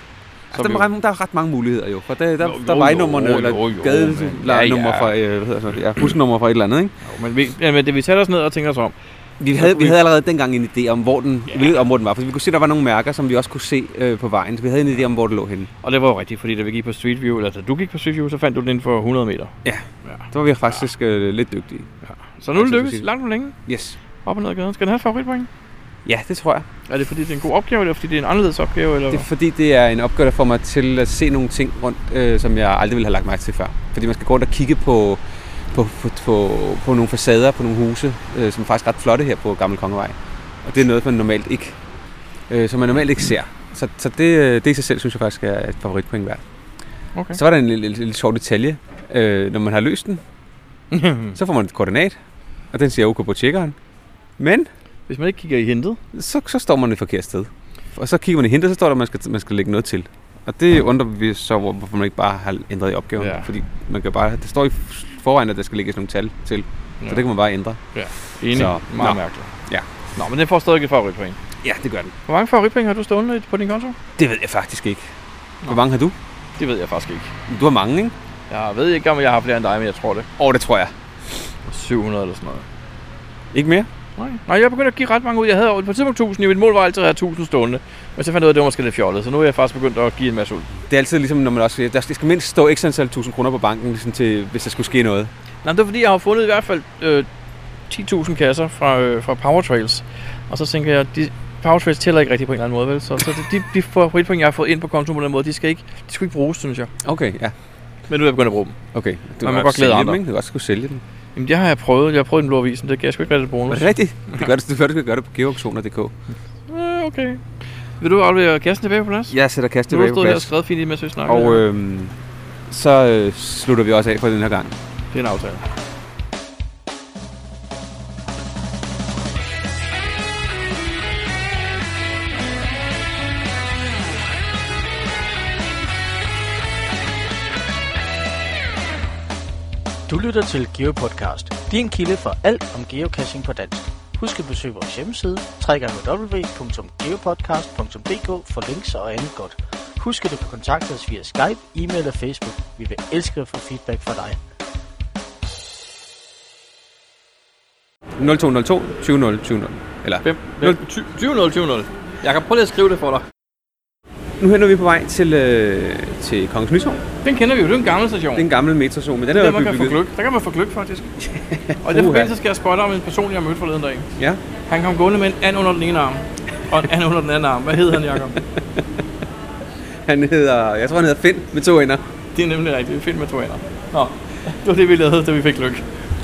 Altså, der, er, ret- der er ret mange muligheder jo, for der, der, Jo, der er jo, vejnummerne, jo, eller jo, jo, men- gadenummer ja, ja, ja. ja. fra, øh, hvad hedder sådan noget, ja, husnummer fra et eller andet, ikke? Men vi, ja, men det, vi sætter os ned og tænker os om. Vi havde, vi havde allerede dengang en idé om, hvor den, Ja. yeah. hvilket område den var, for vi kunne se, der var nogle mærker, som vi også kunne se øh, på vejen, så vi havde en idé om, hvor det lå henne. Og det var jo rigtigt, fordi da vi gik på Street View, eller da du gik på Street View, så fandt du den inden for 100 meter. Så var vi faktisk øh, lidt dygtige. Så nu Ja, så lykkes præcis. langt om længe. Yes. Op og ned ad gaden. Skal den have et favoritpoint? Ja, det tror jeg. Er det fordi, det er en god opgave, eller fordi det er en anderledes opgave? Eller? Det er Det... fordi, det er en opgave, der får mig til at se nogle ting rundt, øh, som jeg aldrig ville have lagt mærke til før. Fordi man skal gå rundt og kigge på, på, på, på, på nogle facader, på nogle huse, øh, som er faktisk ret flotte her på Gammel Kongevej. Og det er noget, man normalt ikke, øh, som man normalt ikke ser. Så, så det, øh, det i sig selv, synes jeg faktisk er et favoritpoint værd. Okay. Så var der en lille, lille, lille sjov detalje. Øh, når man har løst den, så får man et koordinat, og den siger OK på tjekkeren. Men Hvis man ikke kigger i hintet. så, så står man et forkert sted. Og så kigger man i hintet, så står der, at man skal, man skal lægge noget til. Og det undrer vi så, over, hvorfor man ikke bare har ændret i opgaven. Ja. Ja. Fordi man kan bare, det står i forvejen, at der skal lægges nogle tal til. Ja. Ja. Så det kan man bare ændre. Enig. Så, Så, nå. Meget mærkeligt. Ja. Nå, men den får stadig et favoritpoint. Ja, det gør den. Hvor mange favoritpoint har du stående på din konto? Det ved jeg faktisk ikke. Hvor mange har du? Det ved jeg faktisk ikke. Du har mange, ikke? Jeg ved ikke, om jeg har flere end dig, men jeg tror det. Åh, oh, det tror jeg. 700 eller sådan noget. Ikke mere? Nej. Nej, jeg begyndte at give ret mange ud. Jeg havde over- på et tidspunkt 1000. Mit mål var altid at have 1000 stående. Men så fandt jeg ud af, at det var måske lidt fjollet. Så nu er jeg faktisk begyndt at give en masse ud. Det er altid ligesom, når man også siger, der skal mindst stå x antal tusind kroner på banken, ligesom til, hvis der skulle ske noget. Nej, men det er fordi, jeg har fundet i hvert fald øh, 10.000 kasser fra, øh, fra Powertrails. Og så tænker jeg, de, Powertrails tæller ikke rigtigt på en eller anden måde, vel? Så, så det- de, de favoritpoint, jeg har fået ind på kontoen på den måde, de skal ikke, de skal ikke bruges, synes jeg. Okay, ja. Men nu er jeg begyndt at bruge dem. Okay. Du Man må kan godt glæde sælge andre. Dem, ikke? Du kan godt skulle sælge dem. Jamen, det har jeg prøvet. Jeg har prøvet den blå avisen. Det kan jeg sgu ikke rigtig bruge. Var det rigtigt? Det gør, du, du, du skal gøre det på geoauktioner.dk. Øh, okay. Vil du aflevere kassen tilbage på plads? Jeg sætter Nu kastet har du bag på stået her og plads. skrevet fint i, mens vi snakker. Og øhm, så øh, slutter vi også af for den her gang. Det er en aftale. Du lytter til GeoPodcast, din kilde for alt om geocaching på dansk. Husk at besøge vores hjemmeside, www.geopodcast.dk for links og andet godt. Husk at du kan kontakte os via Skype, e-mail og Facebook. Vi vil elske at få feedback fra dig. 0202 20 20 Eller, 5, 5, 20, 20, 20. Jeg kan prøve lige at skrive det for dig. nu hænder vi på vej til, øh, til Kongens Nytorv. Det Den kender vi jo, det er en gammel station. er en gammel metrosol, men den er der, jo man kan få bygget. gløk. Der kan man få gløk, faktisk. Og i den Uha. forbindelse skal jeg spotte om en person, jeg mødte forleden dag. Ja. Han kom gående med en and under den ene arm. Og en and under den anden arm. Hvad hed han, Jacob? Han hedder, jeg tror han hedder Finn med to ender. Det er nemlig rigtigt. Det er fint med toaner. Nå, det var det, vi lavede, da vi fik gløk.